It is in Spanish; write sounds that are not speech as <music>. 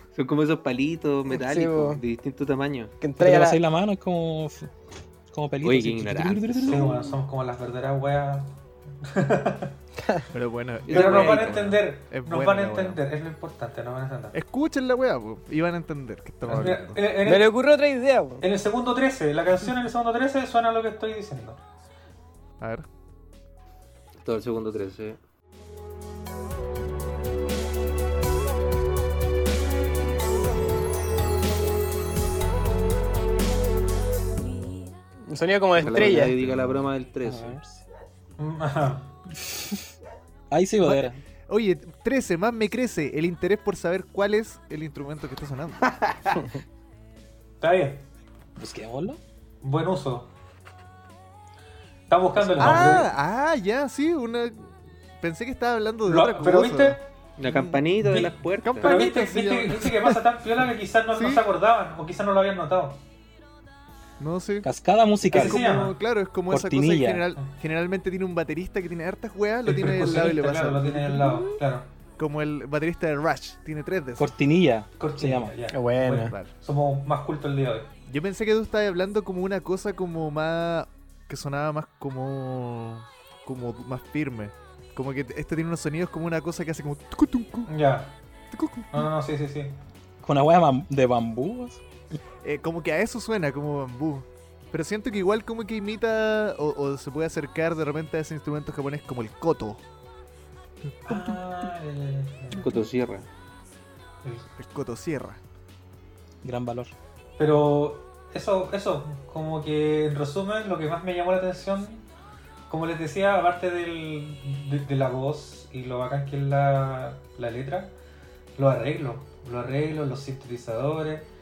Son como esos palitos metálicos po. de distinto tamaño. Que Que entráis te a la. la mano, es como. Como pelito. Oye, qué ignorante. Sí, bueno, son como las verdaderas weas <laughs> Pero bueno. Pero nos van a entender, nos buena van a entender, es lo importante, nos van a entender. Escuchen la weá, po, y van a entender que estamos Mira, hablando. en, en Me el, le ocurrió otra idea, weón. en el segundo 13, la canción en el segundo 13 suena lo que estoy diciendo. A ver. Todo el segundo 13. Un sonido como de estrella. nadie diga la broma del 13. Ajá. <laughs> Ahí sí, bodera. Oye, 13, más me crece el interés por saber cuál es el instrumento que está sonando. <laughs> Está bien, Busquémoslo. buen uso. Están buscando el nombre. ah, ah, ya, sí, una. Pensé que estaba hablando de Lo- otra cosa. pero viste, La campanita de las puertas. pero Campanita. viste, se viste, viste que pasa tan piola que quizás no, no Sí. se acordaban o quizás no lo habían notado. No sé. Cascada musical. Es como, claro, es como esa cosa Cortinilla. general, generalmente tiene un baterista que tiene hartas weas, lo tiene al lado y le pasa. Claro, lo tiene al lado, claro. Como el baterista de Rush, tiene tres de esos. Cortinilla. Cortina, Se llama. ya. Qué buena. Claro. Somos más cultos el día de hoy. Yo pensé que tú estabas hablando como una cosa como más. que sonaba más como. como más firme. Como que este tiene unos sonidos como una cosa que hace como. Ya. <laughs> No, no, no, sí, sí, sí. Con una hueá bam- de bambú. así. Eh, como que a eso suena, como bambú. Pero siento que igual como que imita o, o se puede acercar de repente a ese instrumento japonés como el koto. Ah, ya. Cotosierra. El koto sierra. Gran valor. Pero eso, eso, como que en resumen, lo que más me llamó la atención, como les decía, aparte del, de, de la voz y lo bacán que es la, la letra, los arreglos, los arreglos, los sintetizadores,